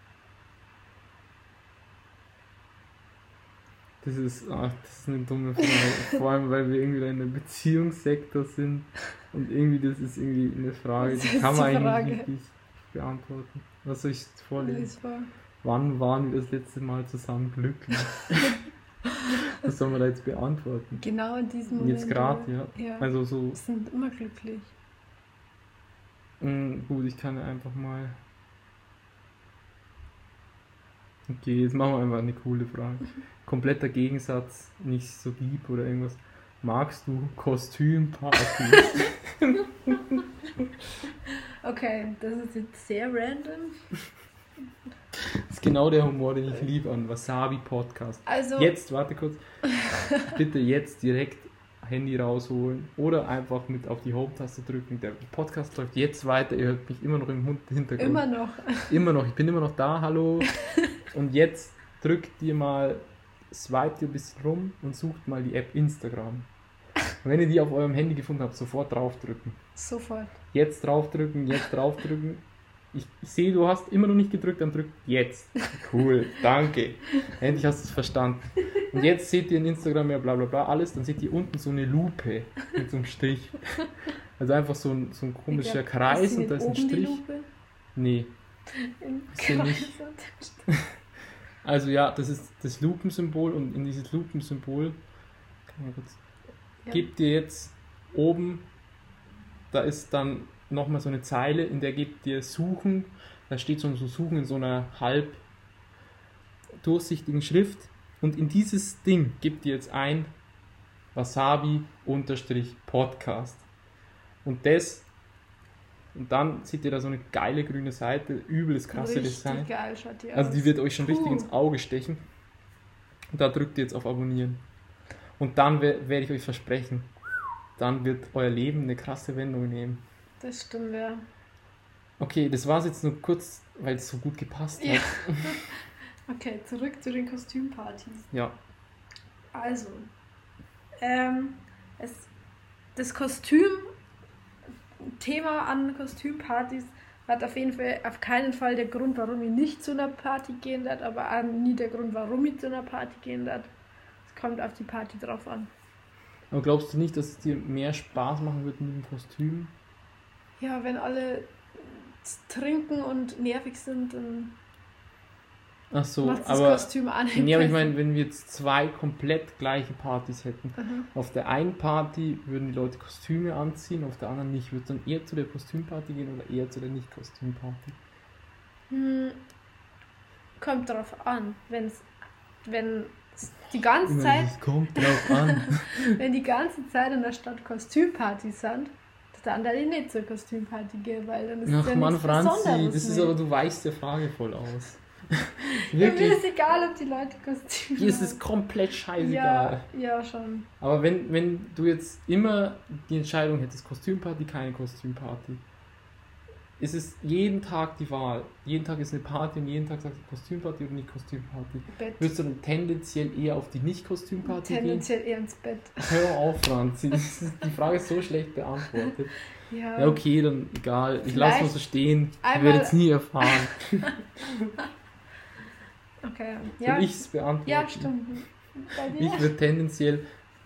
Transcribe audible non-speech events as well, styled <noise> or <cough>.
Das ist, ach, das ist eine dumme Frage. Vor allem, weil wir irgendwie da in einem Beziehungssektor sind. Und irgendwie, das ist irgendwie eine Frage, die kann man die eigentlich nicht richtig beantworten. Was soll ich vorlesen? Vor. Wann waren wir das letzte Mal zusammen glücklich? <laughs> Was soll man da jetzt beantworten? Genau in diesem Moment. Jetzt gerade, ja. Ja. Also so, Wir sind immer glücklich. mh, gut, ich kann ja einfach mal. Okay, jetzt machen wir einfach eine coole Frage. Kompletter Gegensatz, nicht so lieb oder irgendwas. Magst du Kostümpartys? <laughs> Okay, das ist jetzt sehr random. Das ist genau der Humor, den ich liebe an Wasabi Podcast. Also, Jetzt, warte kurz. Bitte jetzt direkt Handy rausholen oder einfach mit auf die Home-Taste drücken. Der Podcast läuft jetzt weiter. Ihr hört mich immer noch im Hintergrund. immer noch. Immer noch. Ich bin immer noch da. Hallo. <laughs> Und jetzt drückt ihr mal, swipet ihr ein bisschen rum und sucht mal die App Instagram. Und <laughs> wenn ihr die auf eurem Handy gefunden habt, sofort draufdrücken. Sofort. Jetzt draufdrücken, jetzt draufdrücken. Ich, ich sehe, du hast immer noch nicht gedrückt, dann drück jetzt. Cool, danke. Endlich hast du es verstanden. Und jetzt seht ihr in Instagram ja bla bla bla alles, dann seht ihr unten so eine Lupe mit so einem Strich. Also einfach so ein, so ein komischer glaub, Kreis und da ist ein Strich. Lupe? Nee. Im Ist sie nicht. Also ja, das ist das Lupensymbol und in dieses Lupensymbol Ja. gebt ihr jetzt oben, da ist dann nochmal so eine Zeile, in der gebt ihr Suchen, da steht so, so Suchen in so einer halb durchsichtigen Schrift und in dieses Ding gebt ihr jetzt ein Wasabi-Podcast und das und dann seht ihr da so eine geile grüne Seite, übles krasse Richtig Design. geil schaut die Also die wird euch schon richtig Puh. ins Auge stechen. Und da drückt ihr jetzt auf Abonnieren. Und dann wer- werde ich euch versprechen, dann wird euer Leben eine krasse Wendung nehmen. Das stimmt, ja. Okay, das war es jetzt nur kurz, weil es so gut gepasst Ja. hat. <laughs> Okay, zurück zu den Kostümpartys. Ja. Also, ähm, es, das Kostüm, Thema an Kostümpartys hat auf jeden Fall auf keinen Fall der Grund, warum ich nicht zu einer Party gehen werde, aber auch nie der Grund, warum ich zu einer Party gehen werde. Es kommt auf die Party drauf an. Aber glaubst du nicht, dass es dir mehr Spaß machen wird mit dem Kostüm? Ja, wenn alle trinken und nervig sind, dann Ach so, macht das aber. Kostüm an. Nee, aber ich meine, wenn wir jetzt zwei komplett gleiche Partys hätten. Mhm. Auf der einen Party würden die Leute Kostüme anziehen, auf der anderen nicht. Würdest du dann eher zu der Kostümparty gehen oder eher zu der Nicht-Kostümparty? Hm, kommt drauf an. Wenn's, wenn es die ganze Immer Zeit, kommt drauf an. <laughs> wenn die ganze Zeit in der Stadt Kostümpartys sind, dann da ich nicht zur Kostümparty gehe, weil dann ist es Ach ja Mann, Franzi, das ist aber, du weichst der Frage voll aus. Ja, <laughs> mir Wirklich, ist egal, ob die Leute Kostüme dir ist es komplett scheißegal. Ja, ja, schon. Aber wenn, wenn du jetzt immer die Entscheidung hättest, Kostümparty, keine Kostümparty, ist es jeden Tag die Wahl. Jeden Tag ist eine Party und jeden Tag sagst du Kostümparty oder nicht Kostümparty. Bett. Würdest du dann tendenziell eher auf die Nicht-Kostümparty gehen? Tendenziell eher ins Bett. Hör <laughs> auf, Franzi. Ist, die Frage ist so schlecht beantwortet. Ja. Ja, okay, dann egal. Ich lasse mal so stehen. Ich werde es nie erfahren. <laughs> Okay. Soll Ja, ich es beantworten? ja stimmt. Ich würde tendenziell,